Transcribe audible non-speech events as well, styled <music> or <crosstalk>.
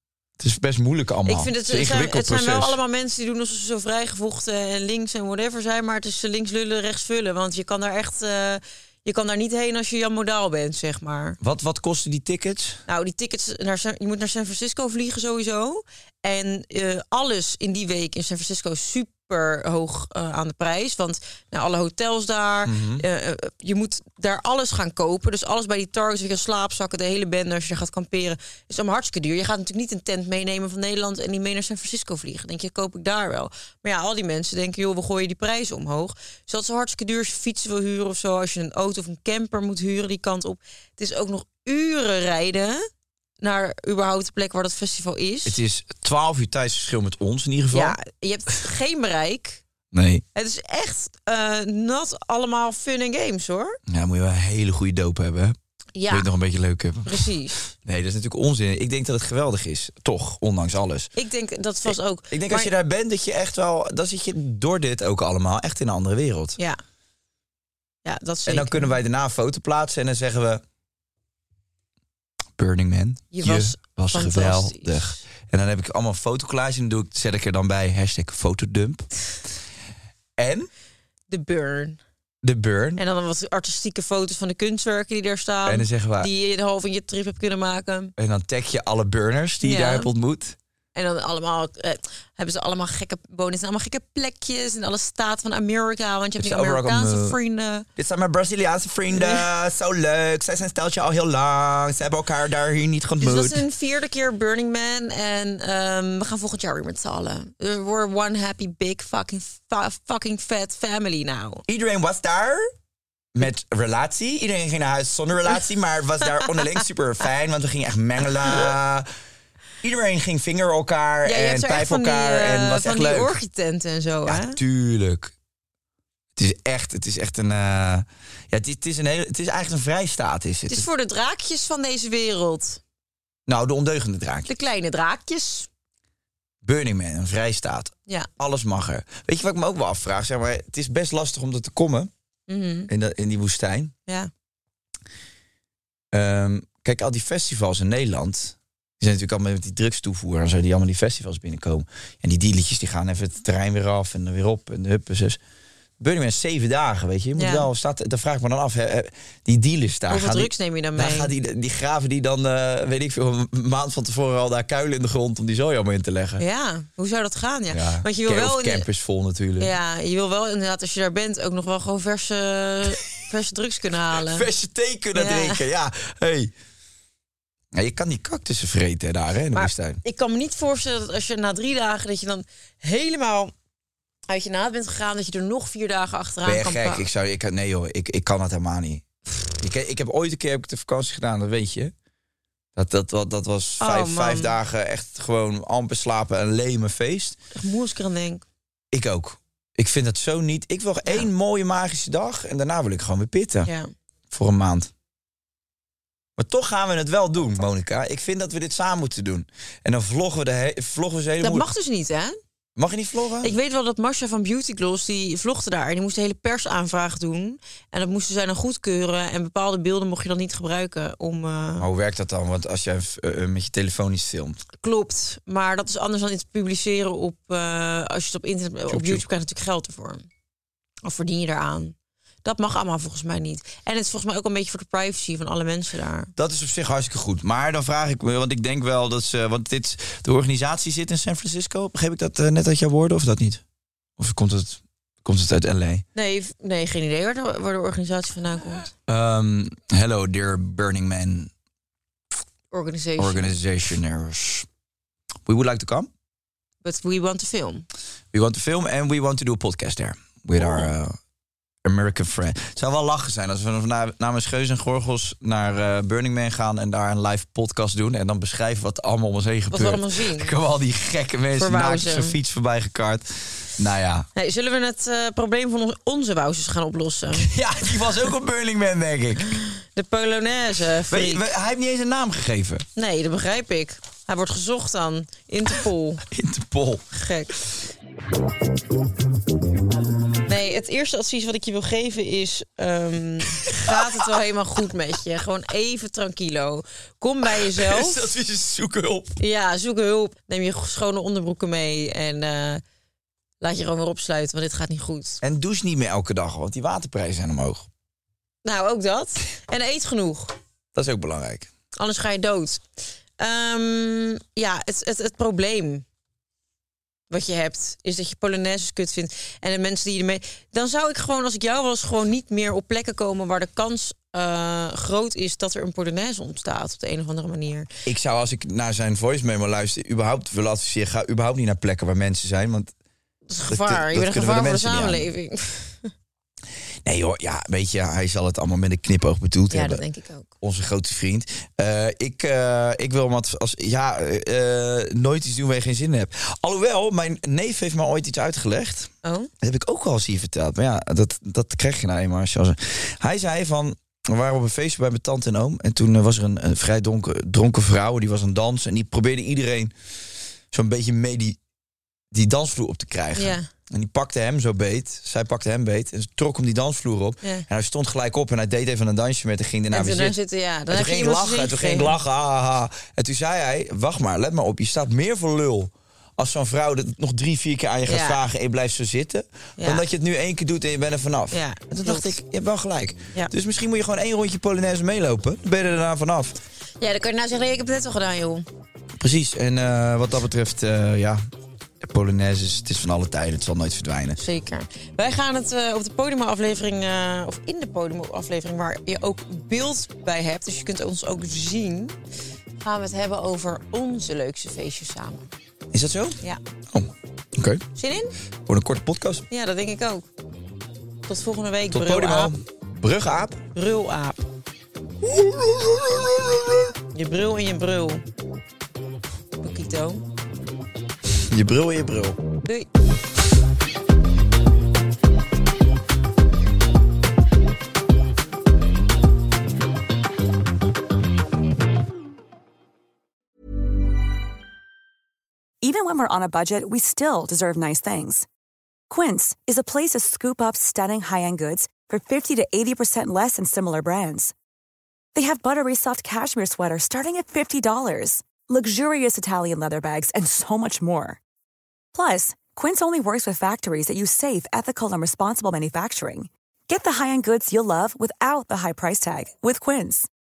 Het is best moeilijk allemaal. Ik vind het, is het, een zijn, ingewikkeld het zijn wel proces. allemaal mensen die doen alsof ze zo vrijgevochten en links en whatever zijn. Maar het is links lullen, rechts vullen. Want je kan daar echt... eh, je kan daar niet heen als je Jan Modaal bent, zeg maar. Wat, wat kosten die tickets? Nou, die tickets, naar San- je moet naar San Francisco vliegen sowieso. En eh, alles in die week in San Francisco is super hoog eh, aan de prijs. Want nou, alle hotels daar, eh, eh, je moet daar alles gaan kopen. Dus alles bij die Targets, weet je, slaapzakken, de hele bende als je daar gaat kamperen. is allemaal hartstikke duur. Je gaat natuurlijk niet een tent meenemen van Nederland en die mee naar San Francisco vliegen. Denk je, koop ik daar wel. Maar ja, al die mensen denken, joh, we gooien die prijzen omhoog. Dus dat is hartstikke duur als je fietsen wil huren of zo. Als je een auto of een camper moet huren die kant op. Het is ook nog uren rijden naar überhaupt de plek waar dat festival is. Het is 12 uur tijdsverschil met ons in ieder geval. ja, je hebt geen bereik. Nee, Het is echt eh not allemaal fun en games hoor. ja, Nou, moet je wel een hele goede doop hebben. hè? Wil je Ja, het nog een beetje leuk hebben? precies. Nee, dat is natuurlijk onzin. Ik denk dat het geweldig is. Toch, ondanks alles. Ik denk dat was ook. Ik denk Maar- als je daar bent, dat je echt wel... Dan zit je door dit ook allemaal echt in een andere wereld. Ja, ja dat zeker. En dan kunnen wij daarna een foto plaatsen en dan zeggen we... Burning Man, Je was fantastisch. geweldig. En dan heb ik allemaal een fotocollage en dan doe ik, zet ik er dan bij hashtag fotodump. En de burn. de burn. En dan wat artistieke foto's van de kunstwerken die daar staan. En dan zeggen we- Die je half in je trip hebt kunnen maken. En dan tag je alle burners die je Ja. daar hebt ontmoet. En dan allemaal, eh, hebben ze allemaal gekke wonen. allemaal gekke plekjes in alle staten van Amerika. Want je hebt Is nu overal Amerikaanse gemunt. vrienden. Dit zijn mijn Braziliaanse <laughs> vrienden. Zo leuk. Zij zijn steltje al heel lang. Ze hebben elkaar daar hier niet Dus ontmoet. dat is hun vierde keer Burning Man. En ehm, we gaan volgend jaar weer met z'n allen. We're one happy, big, fucking, fa- fucking fat family now. Iedereen was daar met relatie. Iedereen ging naar huis zonder <laughs> relatie, maar het was daar onderling super fijn, want we gingen echt mengelen. Iedereen ging vinger elkaar Ja, je en hebt er echt pijp van die, elkaar eh, en was van echt die leuk. orgietenten en zo, hè? Ja, tuurlijk. Het is echt, het is echt een, eh, ja, het is, het is een hele, het is eigenlijk een vrijstaat is het. Het is voor de draakjes van deze wereld. Nou, de ondeugende draak. De kleine draakjes. Burning Man, een vrijstaat. Ja. Alles mag er. Weet je wat ik me ook wel afvraag? Zeg maar, het is best lastig om er te komen Mhm. in, dat- in die woestijn. ja. Ehm, kijk, al die festivals in Nederland. Die zijn natuurlijk allemaal met die drugstoevoer en zo, die allemaal die festivals binnenkomen. En die dealertjes die gaan even het terrein weer af en dan weer op en huppen zus. Burning Man is zeven dagen, weet je. Je moet Ja. wel, staat, dan vraag ik me dan af, hè, hè, die dealers daar. Hoeveel gaan die- drugs neem je dan daar mee? gaan die, die graven die dan, eh, weet ik veel, een maand van tevoren al daar kuilen in de grond om die zooi allemaal in te leggen. Ja, hoe zou dat gaan? Ja. Ja, Want je wil ca- of wel... in- campers vol natuurlijk. ja, je wil wel inderdaad, als je daar bent, ook nog wel gewoon <laughs> verse, verse drugs kunnen halen. Verse thee kunnen Ja. drinken, ja. Hey. Ja, je kan die cactussen vreten hè, daar hè, in de Maar woestijn. ik kan me niet voorstellen dat als je na drie dagen dat je dan helemaal uit je naad bent gegaan, dat je er nog vier dagen achteraan Ben je kan gek? pakken. Ik zou, ik, nee joh, ik, ik kan dat helemaal niet. Ik, ik heb ooit een keer heb ik de vakantie gedaan, dat weet je. Dat, dat, dat, dat was Oh, vijf, man. vijf dagen echt gewoon amper slapen en leme feest. Echt moesker aan denk. Ik ook. Ik vind dat zo niet. Ik wil één mooie magische dag en daarna wil ik gewoon weer pitten. Ja. Voor een maand. Maar toch gaan we het wel doen, Monica. Ik vind dat we dit samen moeten doen. En dan vloggen we, de he- vloggen we ze Dat helemaal. mag dus niet, hè? mag je niet vloggen? Ik weet wel dat Marsha van Beauty Gloss, die vlogde daar. En die moest een hele persaanvraag doen. En dat moesten zij dan goedkeuren. En bepaalde beelden mocht je dan niet gebruiken om... eh, Maar hoe werkt dat dan? Want als jij eh, eh, met je telefoon iets filmt. Klopt, maar dat is anders dan iets publiceren op... eh, als je het op internet... op tjoep. YouTube krijg je natuurlijk geld ervoor. Of verdien je daaraan. Dat mag allemaal volgens mij niet. En het is volgens mij ook een beetje voor de privacy van alle mensen daar. Dat is op zich hartstikke goed. Maar dan vraag ik me, want ik denk wel dat ze. Want dit, de organisatie zit in San Francisco. Begreep ik dat eh, net uit jouw woorden of dat niet? Of komt het, komt het uit LA? Nee, v- nee geen idee waar de, waar de organisatie vandaan komt. Ehm, hello, dear Burning Man Organization. organizationers. We would like to come. But we want to film. We want to film and we want to do a podcast there. With our eh, American friend. Het zou wel lachen zijn als we na- namens Geus en Gorgels naar eh, Burning Man gaan en daar een live podcast doen. En dan beschrijven wat er allemaal om ons heen gebeurt. Wat we allemaal zien. Ik komen al die gekke mensen Verwauzen. naakt op zijn fiets voorbij gekaart. Nou ja. Nee, zullen we het eh, probleem van on- onze wouses gaan oplossen? <laughs> Ja, die was ook op Burning Man, denk ik. De Polonaise, Weet je, freak. we- hij heeft niet eens een naam gegeven. Nee, dat begrijp ik. Hij wordt gezocht aan Interpol. Interpol. Gek. Nee, het eerste advies wat ik je wil geven is... <laughs> ehm, gaat het wel helemaal goed met je? Gewoon even tranquilo. Kom bij Dus jezelf. <laughs> dat <laughs> is eens zoeken hulp. Ja, zoek hulp. Neem je schone onderbroeken mee. En eh, laat je gewoon weer opsluiten, want dit gaat niet goed. En douche niet meer elke dag, want die waterprijzen zijn omhoog. Nou, ook dat. En eet genoeg. Dat is ook belangrijk. Anders ga je dood. Ehm, ja, het, het, het probleem wat je hebt, is dat je Polonaises kut vindt. En de mensen die je ermee... Dan zou ik gewoon, als ik jou was, gewoon niet meer op plekken komen... waar de kans eh, groot is dat er een Polonaise ontstaat op de een of andere manier. Ik zou, als ik naar zijn voice memo luister, überhaupt willen adviseren... ga überhaupt niet naar plekken waar mensen zijn, want Dat is dat gevaar. je kunnen bent we een gevaar de voor de mensen niet aan. samenleving. Nee joh, ja, weet je, hij zal het allemaal met een knipoog bedoeld Ja, hebben. dat denk ik ook. Onze grote vriend. Eh, ik, eh, ik wil hem als, als ja, eh, eh, nooit iets doen waar je geen zin in hebt. Alhoewel, mijn neef heeft me ooit iets uitgelegd. Oh? Dat heb ik ook al eens hier verteld. Maar ja, dat, dat krijg je nou eenmaal. Als je als een- Hij zei van, we waren op een feestje bij mijn tante en oom. En toen eh, was er een, een vrij donker, dronken vrouw, die was aan het dansen. En die probeerde iedereen zo'n beetje mee die, die dansvloer op te krijgen. Ja. En die pakte hem zo beet. Zij pakte hem beet. En ze trok hem die dansvloer op. Ja. En hij stond gelijk op en hij deed even een dansje met en ging daarna en weer toen daar zitten. zitten, ja. Dan En heb je toen ging ik iemand lachen. zijn En toen ging ik gegeven. lachen. ah, ah, ah. En toen zei hij, wacht maar, let maar op. Je staat meer voor lul als zo'n vrouw dat nog drie, vier keer aan je gaat Ja. vragen... en je blijft zo zitten, Ja. dan dat je het nu één keer doet en je bent er vanaf. Ja, en toen dacht ik, klopt. je hebt wel gelijk. Ja. Dus misschien moet je gewoon één rondje Polonaise meelopen. Dan ben je er daarna vanaf. Ja, dan kan je nou zeggen, nee, ik heb het net al gedaan, joh. Precies. En eh, wat dat betreft, eh, ja, de Polonaise is, het is van alle tijden. Het zal nooit verdwijnen. Zeker. Wij gaan het eh, op de podiumaflevering, eh, of in de podiumaflevering, waar je ook beeld bij hebt, dus je kunt ons ook zien, gaan we het hebben over onze leukste feestjes samen. Is dat zo? Ja. Oh, oké. Zin in? Voor een korte podcast. Ja, dat denk ik ook. Tot volgende week, Tot podium al. brulaap. Brugaap. Brulaap. Je brul in je brul. Boekito. Je brul en je brul. Doei. even when we're on a budget, we still deserve nice things. Quince is a place to scoop up stunning high-end goods for 50 to 80% less than similar brands. They have buttery soft cashmere sweaters starting at $50, luxurious Italian leather bags, and so much more. Plus, Quince only works with factories that use safe, ethical, and responsible manufacturing. Get the high-end goods you'll love without the high price tag with Quince.